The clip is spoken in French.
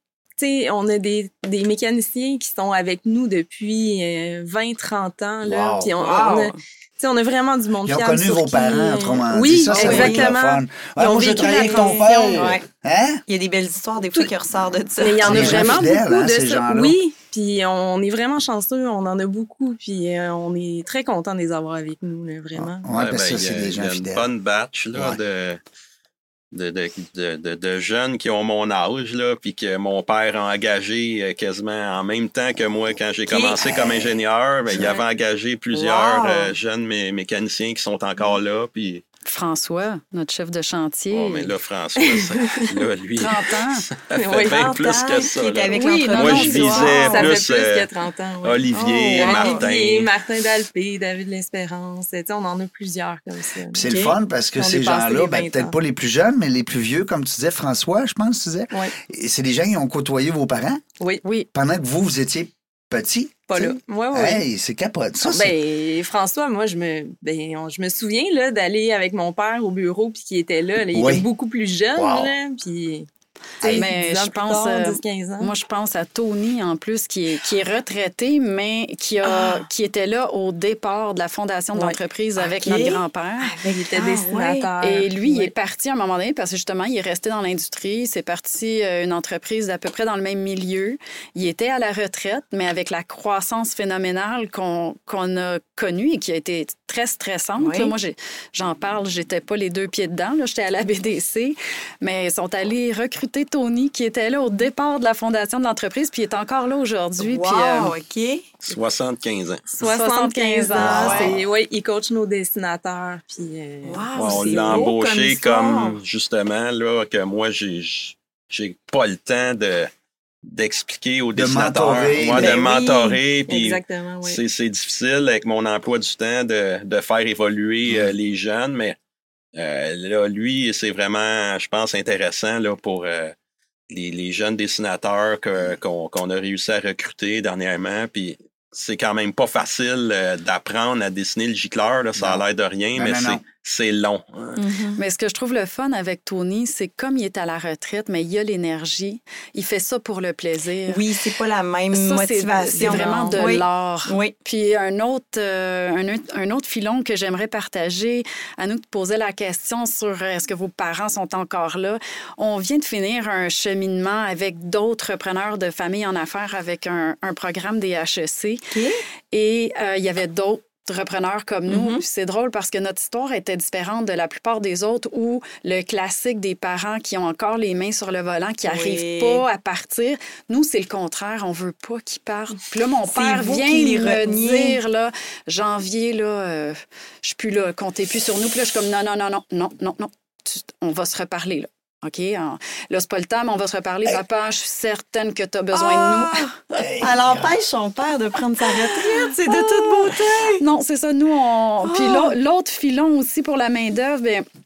Tu sais, on a des, des mécaniciens qui sont avec nous depuis 20-30 ans. Là, Wow. Puis on, Wow. on a, tu sais, on a vraiment du monde Ils ont fiable connu sur vos qui- parents, autrement dit. oui, ça, ça doit être le exactement. fun. Ah, Ils ont moi, j'ai vécu travaillé la avec ton transition. père. Ouais. Hein? Il y a des belles histoires des fois qui ressortent de ça. Mais il y en C'est a des gens vraiment fidèles, beaucoup hein, de ces ça. gens-là. Oui, puis on est vraiment chanceux, on en a beaucoup, puis euh, on est très content de les avoir avec nous, là, vraiment. Oui, parce que ça, ben, c'est il y a- des il y gens a une fidèles. bonne batch là, Ouais. de, de, de, de- de- de jeunes qui ont mon âge, là, puis que mon père a engagé euh, quasiment en même temps que moi quand j'ai commencé comme ingénieur. Ben, il avait engagé plusieurs Wow. euh, jeunes mé- mécaniciens qui sont encore là. Puis, François, notre chef de chantier, oh, mais là, François, ça- là, lui, 30 ans. ça fait oui, bien 30 plus ans que qui ça. est là. avec Oui, l'entreprise. Ah. Ah, Moi, je visais Wow. euh, Ça plus, fait plus euh, que 30 ans. oui. Olivier, Oh, ouais. Martin. Olivier, Martin Dalpé, David L'Espérance, tu sais, on en a plusieurs comme ça. Puis c'est Ok. le fun parce que Ils ont ces dépassé gens-là, les ben, 20 peut-être ans. pas les plus jeunes, mais les plus vieux, comme tu disais, François, je pense, tu disais. Ouais. Et C'est des gens qui ont côtoyé vos parents Oui, Oui. pendant que vous, vous étiez petits. pas tu là. sais. Ouais, ouais. Hey, c'est capote. Ça, c'est- Ben, François, moi, je me, ben, on- je me souviens là, d'aller avec mon père au bureau, puis qui était là. là. il Oui. était beaucoup plus jeune, Wow. là, puis... Hey, mais je pense, euh, 10-15 ans. Moi, je pense à Tony, en plus, qui est, qui est retraité, mais qui, a, qui était là au départ de la fondation de Ouais. l'entreprise avec Ok. notre grand-père. il était Ah, dessinateur. Et lui, il Ouais. est parti à un moment donné parce que justement, il est resté dans l'industrie. C'est parti euh, une entreprise d'à peu près dans le même milieu. Il était à la retraite, mais avec la croissance phénoménale qu'on qu'on a connue et qui a été très stressante. Oui. là. moi, j'ai- j'en parle, j'étais pas les deux pieds dedans. là. J'étais à la BDC, mais ils sont allés recruter Tony qui était là au départ de la fondation de l'entreprise, puis il est encore là aujourd'hui. Wow, Puis, euh, OK. 75 ans. 75 ans. Ah, ouais. c'est- ouais, il coach nos dessinateurs. Puis, euh, Wow, Ouais, on c'est l'a beau embauché comme, comme, justement là que moi j'ai j'ai pas le temps de d'expliquer aux De dessinateurs, mentorer. Ouais, Ben de oui, mentorer, puis Exactement, oui. c'est c'est difficile avec mon emploi du temps de, de faire évoluer euh, les jeunes, mais euh, là lui c'est vraiment je pense intéressant là pour euh, les, les jeunes dessinateurs que- qu'on qu'on a réussi à recruter dernièrement, puis c'est quand même pas facile euh, d'apprendre à dessiner le gicleur, là, ça a Non. l'air de rien, Non, mais non, c'est non. c'est long. hein. Mais ce que je trouve le fun avec Tony, c'est comme il est à la retraite, mais il a l'énergie, il fait ça pour le plaisir. Oui, c'est pas la même Ça, c'est- motivation. c'est vraiment de Oui. l'art. Oui. Puis un autre, euh, un, autre- un autre filon que j'aimerais partager, à nous de poser la question sur euh, est-ce que vos parents sont encore là. On vient de finir un cheminement avec d'autres preneurs de familles en affaires avec un, un programme des HEC. OK. Et euh, il y avait d'autres repreneurs comme nous. Mhm. Puis C'est drôle parce que notre histoire était différente de la plupart des autres où le classique des parents qui ont encore les mains sur le volant, qui Oui. n'arrivent pas à partir. Nous, c'est le contraire. On veut pas qu'ils partent. Puis là, mon C'est père vous vient qui les me retenez. dire, là, janvier, là, euh, je suis plus là, comptez plus sur nous. Puis là, je suis comme, non, non, non, non, non, non, non, Tu- on va se reparler, là. OK? en- Là, c'est pas le temps, mais on va se reparler. Papa, je suis certaine que tu as besoin Ah! de Elle empêche son père de prendre sa retraite. C'est de Ah. toute beauté. nous. Non, c'est ça, nous, on. Puis Ah! l'au- l'autre filon aussi pour la main-d'œuvre, ben,